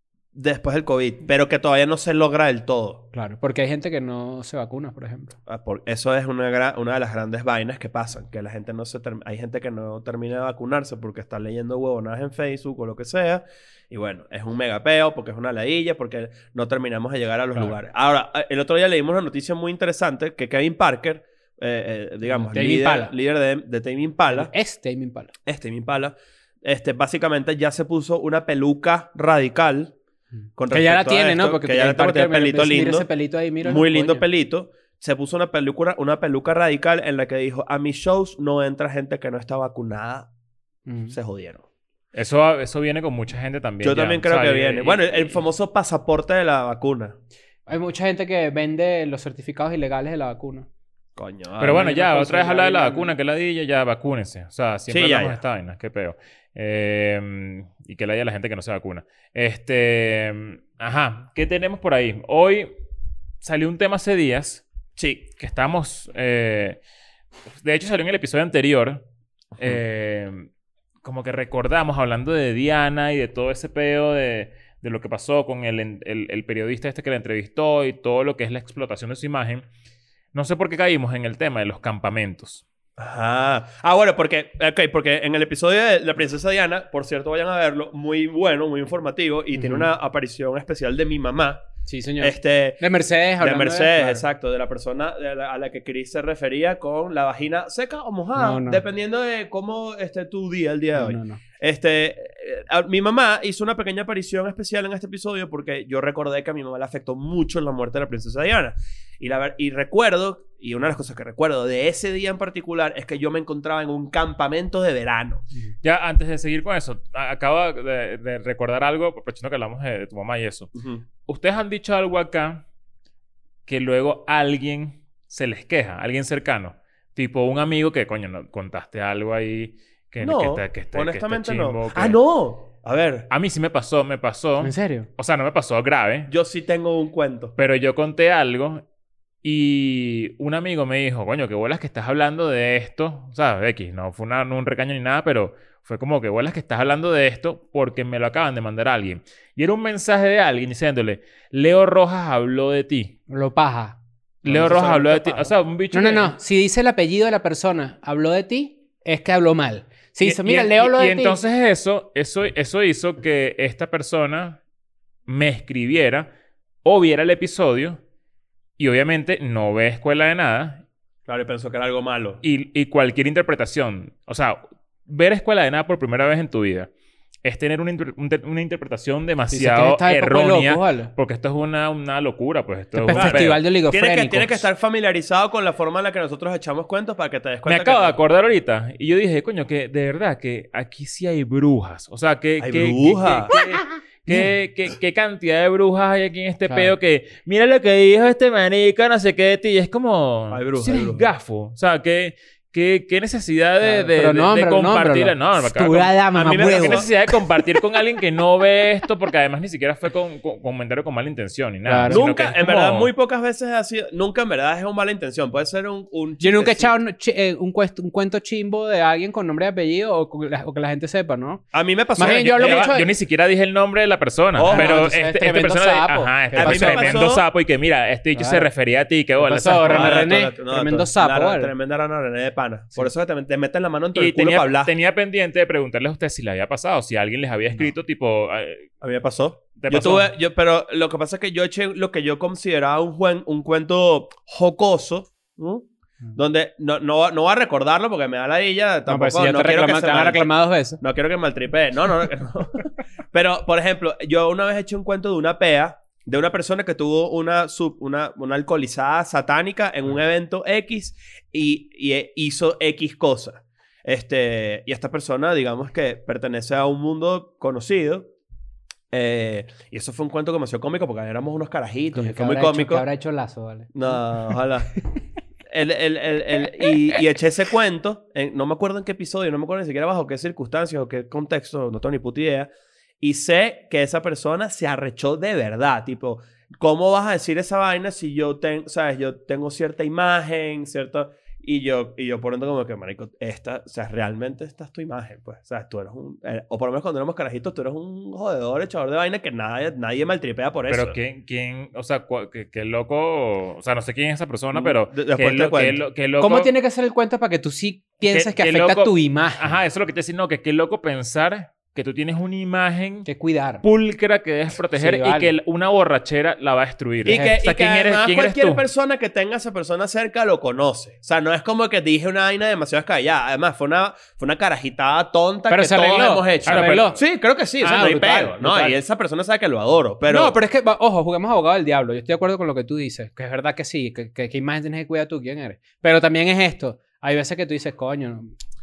después del COVID, pero que todavía no se logra del todo. Claro, porque hay gente que no se vacuna, por ejemplo. Ah, por- Eso es una, gra- una de las grandes vainas que pasan, que la gente no se term- hay gente que no termina de vacunarse porque está leyendo huevonadas en Facebook o lo que sea, y bueno, es un megapeo porque es una ladilla, porque no terminamos de llegar a los Claro. lugares. Ahora, a- el otro día leímos una noticia muy interesante que Kevin Parker, eh, eh, digamos, Tame Impala. líder, líder de, de Tame Impala, Este Tame Impala. este mi Impala, este básicamente ya se puso una peluca radical Mm. con Que ya la respecto a tiene, esto, ¿no? Porque que ya la tiene, Parker, tiene mira, pelito ves, mira lindo, ese pelito ahí, mira. muy coño. lindo pelito. Se puso una peluca, una peluca radical en la que dijo, a mis shows no entra gente que no está vacunada, Mm. se jodieron. Eso, eso viene con mucha gente también. Yo ya, también creo ¿sabes? que Y- viene. bueno, y- el famoso pasaporte de la vacuna. Hay mucha gente que vende los certificados ilegales de la vacuna. Coño. Pero bueno, ya, una otra pues, vez habla de la responsabilidad vacuna, grande. que la dilla, ya vacúnense. O sea, siempre Sí, ya, hablamos de ya. esta vaina, qué peo. Eh, y que la haya la gente que no se vacuna. Este. Ajá, ¿qué tenemos por ahí? Hoy salió un tema hace días Sí. que estamos. eh, de hecho, salió en el episodio anterior. eh, como que recordamos, hablando de Diana y de todo ese peo de, de lo que pasó con el, en- el- el periodista este que la entrevistó y todo lo que es la explotación de su imagen. No sé por qué caímos en el tema de los campamentos. Ajá. Ah, bueno, porque, ok, porque en el episodio de La Princesa Diana, por cierto, vayan a verlo, muy bueno, muy informativo, y tiene Ujú. una aparición especial de mi mamá. Sí, señor. Este, De Mercedes, hablando de Mercedes, claro. exacto, de la persona de la- a la que Chris se refería con la vagina seca o mojada, No, no. dependiendo de cómo esté tu día el día de No, hoy. no, no. Este, eh, a- mi mamá hizo una pequeña aparición especial en este episodio porque yo recordé que a mi mamá le afectó mucho la muerte de la princesa Diana. Y, la, ver- y recuerdo, y una de las cosas que recuerdo de ese día en particular es que yo me encontraba en un campamento de verano. Ya, antes de seguir con eso, a- acabo de, de recordar algo, aprovechando que hablamos de, de tu mamá y eso. Ustedes han dicho algo acá que luego alguien se les queja, alguien cercano. Tipo un amigo que, coño, no, contaste algo ahí que, No, que está, que está- que está Honestamente no. chimbo, que- Ah, no. A ver, A mí sí me pasó, me pasó. ¿En serio? O sea, no me pasó grave, yo sí tengo un cuento. pero yo conté algo y un amigo me dijo, coño, qué bolas que estás hablando de esto. O sea, X, no fue una- no un recaño ni nada, pero fue como que bolas que estás hablando de esto porque me lo acaban de mandar a alguien. Y era un mensaje de alguien diciéndole, Leo Rojas habló de ti. Lo paja. No Leo Rojas habló de ti. necesariamente O sea, un bicho. No, no, que- no. Si dice el apellido de la persona, habló de ti, es que habló mal. Si Y- dice, y- mira, y- Leo habló Y, de ti. entonces eso, eso, eso hizo que esta persona me escribiera o viera el episodio. Y obviamente no ve escuela de nada. Claro, y pensó que era algo malo. Y, y cualquier interpretación. O sea, ver escuela de nada por primera vez en tu vida es tener una, inter- un- una interpretación Dice, ¿quién demasiado está de Papo de errónea. Locos, vale? porque esto es una, una locura, pues. Este Esto es un es peo. festival de Tienes que, oligofrénicos. tienes que estar familiarizado con la forma en la que nosotros echamos cuentos para que te des Me cuenta. acabo que- de acordar ahorita. Y yo dije, coño, que de verdad que aquí sí hay brujas. O sea, que... Hay que- que- brujas. que- que- ¿Qué, qué, qué cantidad de brujas hay aquí en este Claro. pedo que... Mira lo que dijo este marica, no sé qué de ti. Y es como... Hay brujas, si hay eres brujas. gafo. O sea, qué, qué, qué necesidad de, Claro, de- pero de- de nómbralo, compartir... nómbralo. No, me acabo Tú de- la dama, A mí me- huevo. ¿Qué necesidad de compartir con alguien que no ve esto? Porque además ni siquiera fue con, con- con comentario con mala intención ni nada. Claro. sino Nunca, que es en como- verdad, muy pocas veces ha sido. Nunca, en verdad, es una mala intención. Puede ser un. un Yo nunca he echado chistecito. un, chi- eh, un cuest- un cuento chimbo de alguien con nombre y apellido o, con la- o que la gente sepa, ¿no? A mí me pasó. Más bien, yo hablo Ya va, mucho de- yo ni siquiera dije el nombre de la persona. Oh, pero no, este, entonces es esta tremendo persona... de- sapo. Ajá, este A mí es me tremendo pasó- sapo. Y que mira, este dicho se Claro. refería a ti. Qué ¿Qué bola. pasó, ¿sabes? René? No, no, René, no, no, no, tremendo no, sapo, no, ¿vale? Tremenda rana René de panas. Por eso te, te meten la mano entre Y el culo tenía, para hablar. tenía pendiente de preguntarles a ustedes si les había pasado, si alguien les había escrito, tipo, eh, A mí me pasó. ¿te Yo pasó? tuve, yo, pero lo que pasa es que yo eché lo que yo consideraba un, juen- un cuento jocoso, ¿no? Mm. donde no, no, no voy a recordarlo porque me da la illa. No, pero Tampoco, si ya no te, quiero reclama- que se te van a mal- reclamar dos veces. No quiero que me maltripee. No, no, no, que no. Pero, por ejemplo, yo una vez eché un cuento de una pea de una persona que tuvo una, sub- una, una alcoholizada satánica en un evento X y, y eh, hizo X cosa. Este, y esta persona, digamos que pertenece a un mundo conocido. Eh, y eso fue un cuento demasiado cómico porque éramos unos carajitos. y ¿Qué fue muy habrá hecho- cómico. qué habrá hecho Lazo, vale? No, ojalá. El, el, el, el- y, y eché ese cuento, en- no me acuerdo en qué episodio, no me acuerdo ni siquiera bajo qué circunstancias o qué contexto, no tengo ni puta idea. Y sé que esa persona se arrechó de verdad, tipo, ¿cómo vas a decir esa vaina si yo, ten, sabes, yo tengo cierta imagen, cierta... Y yo, y yo por dentro como que, marico, esta, o sea, realmente esta es tu imagen, pues, o sea, tú eres un... eh, o por lo menos cuando éramos carajitos, tú eres un jodedor, echador de vaina que nadie, nadie maltripea por eso. Pero quién, quién, o sea, cua- qué, qué loco, o sea, no sé quién es esa persona, pero Mm, De- qué, después te lo- qué cuento. lo- qué loco. ¿Cómo tiene que ser el cuento para que tú sí pienses Qué- que qué afecta loco- tu imagen? Ajá, eso es lo que te decía, no, que qué loco pensar que tú tienes una imagen Que cuidar. pulcra que debes proteger Sí, y vale. que el- una borrachera la va a destruir. Y que, o sea, y que ¿quién eres, además quién eres cualquier tú? persona que tenga a esa persona cerca lo conoce. O sea, no es como que dije una vaina demasiado escabellada. Además, fue una, fue una carajitada tonta Pero que se todos arregló. hemos hecho. Se arregló. Sí, creo que sí. o sea, Ah, no hay brutal, pedo, ¿no? brutal. Y esa persona sabe que lo adoro. Pero, No, pero es que, va- ojo, juguemos abogado del diablo. Yo estoy de acuerdo con lo que tú dices. Que es verdad que sí. Que, que- que imagen tienes que cuidar tú? ¿Quién eres? Pero también es esto. Hay veces que tú dices, coño, no.